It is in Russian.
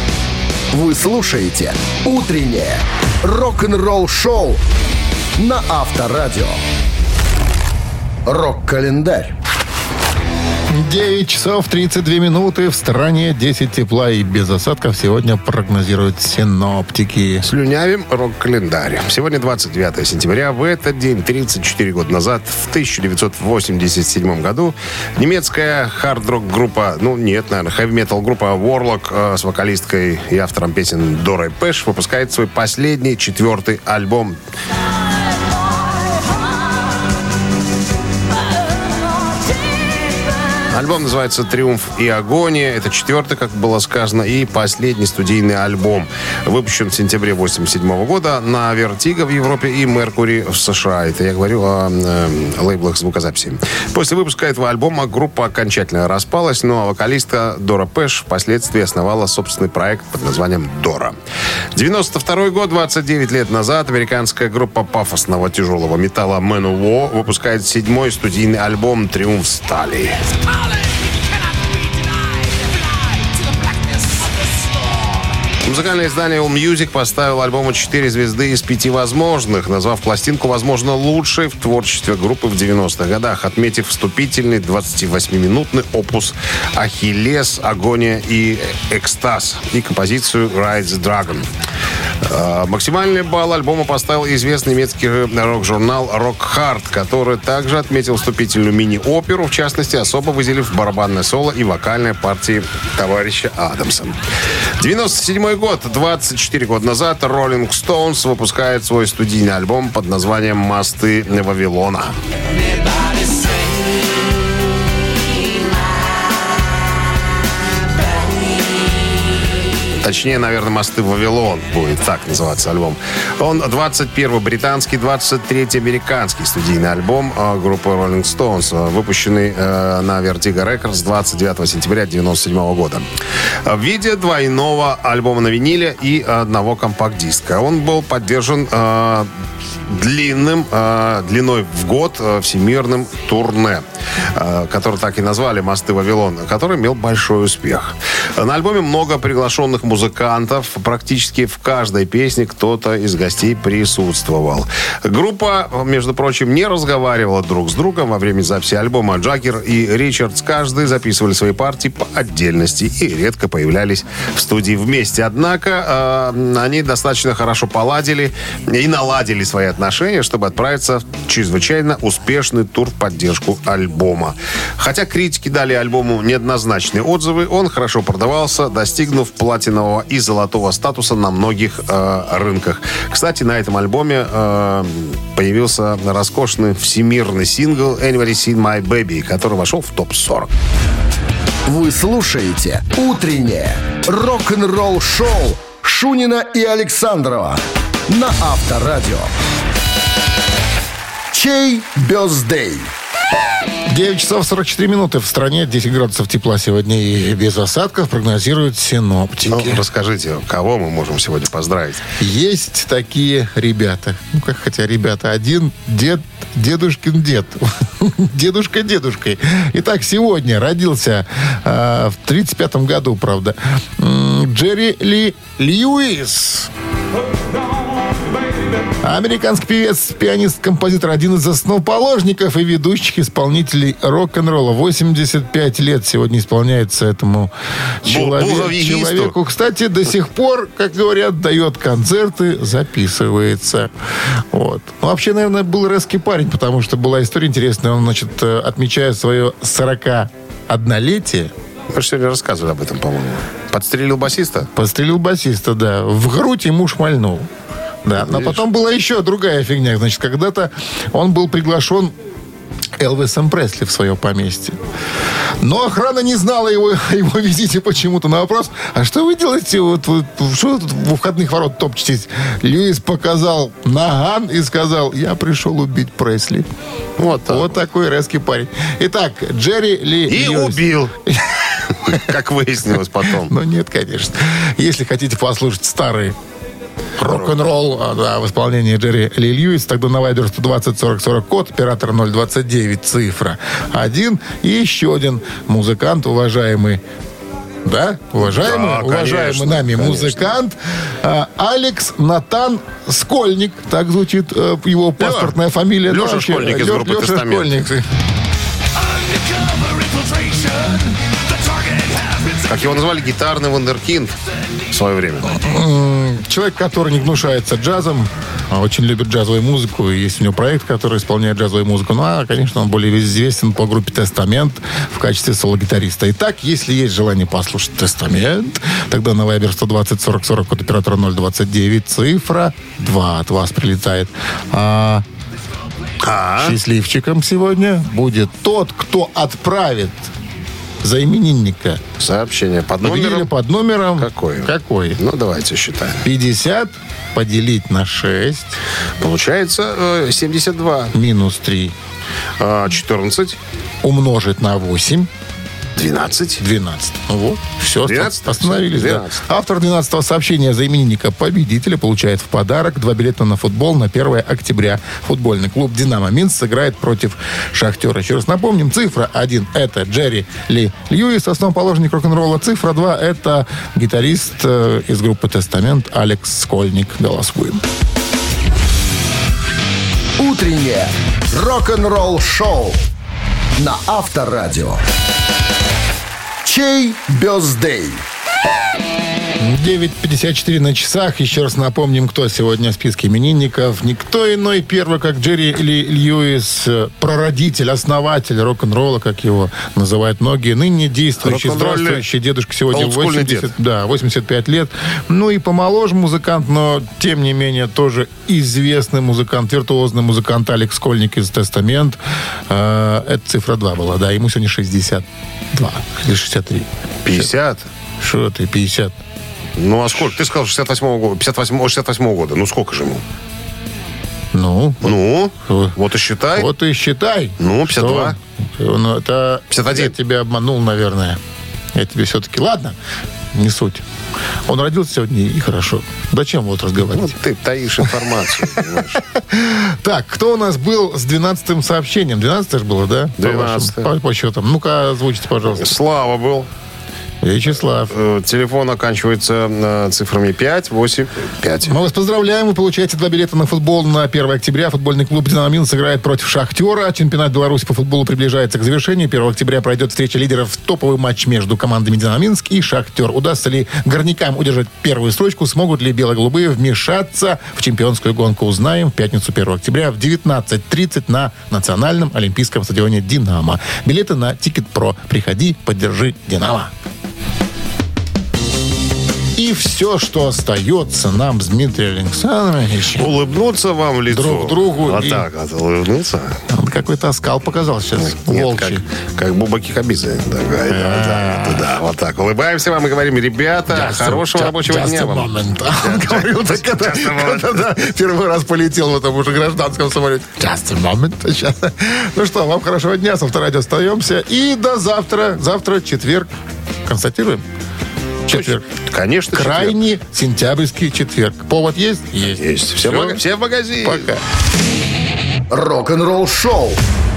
Вы слушаете «Утреннее рок-н-ролл-шоу» на Авторадио. Рок-календарь. 9 часов 32 минуты. В стране 10 тепла и без осадков сегодня прогнозируют синоптики. Слюнявим рок-календарь. Сегодня 29 сентября. В этот день, 34 года назад, в 1987 году, немецкая хард-рок группа, ну нет, наверное, хэви-метал группа Warlock э, с вокалисткой и автором песен Дорой Пэш выпускает свой последний, четвертый альбом. Альбом называется «Триумф и агония». Это четвертый, как было сказано, и последний студийный альбом. Выпущен в сентябре 87 года на Vertigo в Европе и Mercury в США. Это я говорю о э, лейблах звукозаписи. После выпуска этого альбома группа окончательно распалась, но вокалистка Дора Пэш впоследствии основала собственный проект под названием «Дора». 92 год, 29 лет назад, американская группа пафосного тяжелого металла Manowar выпускает седьмой студийный альбом «Триумф стали». Музыкальное издание All Music поставил альбому 4 звезды из 5 возможных, назвав пластинку, возможно, лучшей в творчестве группы в 90-х годах, отметив вступительный 28-минутный опус «Ахиллес», «Агония» и «Экстаз» и композицию «Ride the Dragon». Э, Максимальный балл альбома поставил известный немецкий рок-журнал Rock Hard, который также отметил вступительную мини-оперу, в частности, особо выделив барабанное соло и вокальные партии товарища Адамса. 97 год, 24 года назад, Rolling Stones выпускает свой студийный альбом под названием «Мосты Вавилона». Точнее, наверное, «Мосты Вавилон» будет так называться альбом. Он 21 британский, 23 американский студийный альбом э, группы Rolling Stones, э, выпущенный э, на Vertigo Records 29 сентября 1997 года. В виде двойного альбома на виниле и одного компакт-диска. Он был поддержан длинным, длиной в год всемирным турне, э, который так и назвали «Мосты Вавилон», который имел большой успех. На альбоме много приглашенных музыкантов. Практически в каждой песне кто-то из гостей присутствовал. Группа, между прочим, не разговаривала друг с другом во время записи альбома. Джаггер и Ричардс каждый записывали свои партии по отдельности и редко появлялись в студии вместе. Однако э, они достаточно хорошо поладили и наладили свои отношения, чтобы отправиться в чрезвычайно успешный тур в поддержку альбома. Хотя критики дали альбому неоднозначные отзывы, он хорошо продавался, достигнув платинового и золотого статуса на многих э, рынках. Кстати, на этом альбоме э, появился роскошный всемирный сингл «Anybody Seen My Baby», который вошел в топ-40. Вы слушаете «Утреннее рок-н-ролл-шоу» Шунина и Александрова на Авторадио. Чей бездей? 9 часов 44 минуты в стране, 10 градусов тепла сегодня и без осадков прогнозируют синоптики. Ну, расскажите, кого мы можем сегодня поздравить? Есть такие ребята. Ну, как хотя ребята. Один дед, дедушкин дед. Дедушка дедушкой. Итак, сегодня родился э, в 35-м году, правда, Джерри Ли Льюис. Американский певец, пианист, композитор, один из основоположников и ведущих исполнителей рок-н-ролла. 85 лет сегодня исполняется этому человек- человеку. Кстати, до сих пор, как говорят, дает концерты, записывается. Вот. Ну, вообще, наверное, был резкий парень, потому что была история интересная. Он, значит, э, отмечая свое 41-летие, Мы же сегодня рассказывали об этом, по-моему. Подстрелил басиста? Пострелил басиста, да. В грудь ему шмальнул. Да. Но потом была еще другая фигня. Значит, когда-то он был приглашен Элвисом Пресли в свое поместье. Но охрана не знала его, о его визите почему-то. На вопрос, а что вы делаете? Вот, вот, что вы тут у входных ворот топчетесь? Льюис показал наган и сказал, я пришел убить Пресли. Вот так. Вот такой резкий парень. Итак, Джерри Ли И Льюис. убил. Как выяснилось потом. Ну, нет, конечно. Если хотите послушать старый рок-н-ролл а, да, в исполнении Джерри Ли Льюис, тогда на Вайбер 120 40 40 код, оператор 029, цифра 1. И еще один музыкант, уважаемый да, уважаемый, Да, уважаемый конечно, нами конечно. музыкант а, Алекс Натан Скольник, так звучит э, его паспортная фамилия. Леша Да, Школьник из группы Леша «Тестамент». Школьник. Как его назвали, гитарный вундеркинд в свое время. Человек, который не гнушается джазом, а очень любит джазовую музыку. Есть у него проект, который исполняет джазовую музыку. Ну, а, конечно, он более известен по группе «Тестамент» в качестве соло-гитариста. Итак, если есть желание послушать «Тестамент», тогда на Viber 120 40 40 от оператора 029 цифра 2 от вас прилетает. А А? счастливчиком сегодня будет тот, кто отправит за именинника Сообщение под Определили номером. под номером. Какой? Какой? Ну, давайте считаем. 50 поделить на 6 Получается э, 72. минус 3 А, 14. умножить на 8 12. 12. Ну Вот, все, 12? остановились. да. 12. Автор 12 сообщения за именинника победителя получает в подарок два билета на футбол на 1 октября. Футбольный клуб «Динамо Минск» сыграет против «Шахтера». Еще раз напомним, цифра 1 – это Джерри Ли Льюис, основоположник рок-н-ролла. Цифра 2 – это гитарист э, из группы «Тестамент» Алекс Скольник. Голосуем. Утреннее рок-н-ролл-шоу на Авторадио. Чей бездей? 9.54 на часах. Еще раз напомним, кто сегодня в списке именинников. Никто иной первый, как Джерри Ли Льюис, э, прародитель, основатель рок-н-ролла, как его называют многие. Ныне действующий, здравствующий дедушка сегодня олдскульный 80, дед. да, 85 лет. Ну и помоложе музыкант, но тем не менее тоже известный музыкант, виртуозный музыкант Алекс Скольник из «Тестамент». Э, Это цифра 2 была, да, ему сегодня 62 или 63. 50. Что ты, 50? Ну, а сколько? Ты сказал 68 года. 58, 68 года. Ну, сколько же ему? Ну, Ну, Вот. вот и считай. Вот и считай. Ну, 52. Что, ну, это 51. Я тебя обманул, наверное. Я тебе все-таки... Ладно, не суть. Он родился сегодня, и хорошо. Зачем вот разговаривать? ты таишь информацию. Так, кто у нас был с 12-м сообщением? 12 же было, да? По 12-е. вашим- По, по счетам. Ну-ка, озвучите, пожалуйста. Слава был. Вячеслав. Э, Телефон оканчивается э, цифрами 5, 8, 5. Мы вас поздравляем. Вы получаете два билета на футбол на 1 октября. Футбольный клуб «Динамо Минск» сыграет против «Шахтера». Чемпионат Беларуси по футболу приближается к завершению. 1 октября пройдет встреча лидеров. Топовый матч между командами «Динамо Минск» и «Шахтер». Удастся ли горнякам удержать первую строчку? Смогут ли бело-голубые вмешаться в чемпионскую гонку? Узнаем в пятницу 1 октября в 19.30 на Национальном олимпийском стадионе «Динамо». Билеты на Тикет Про. Приходи, поддержи «Динамо». И все, что остается нам с Дмитрием Александровичем, Улыбнуться вам в лицо. Друг другу Вот и- так вот, улыбнуться. какой-то оскал показал сейчас. Нет, волчий. как, как Буба Кихабидзе. Да, да, да, да, вот так. Улыбаемся вам и говорим, ребята, Just хорошего just- рабочего just дня вам. Он говорил так, когда, первый раз полетел в этом уже гражданском самолете. Just a moment. Сейчас. Ну что, вам хорошего дня. С авторадио остаемся. И до завтра. Завтра четверг. Констатируем? Четверг. Конечно, четверг. Крайний сентябрьский четверг. Повод есть? Есть. Есть. Все, в мага- все в магазине. Пока. Рок-н-ролл шоу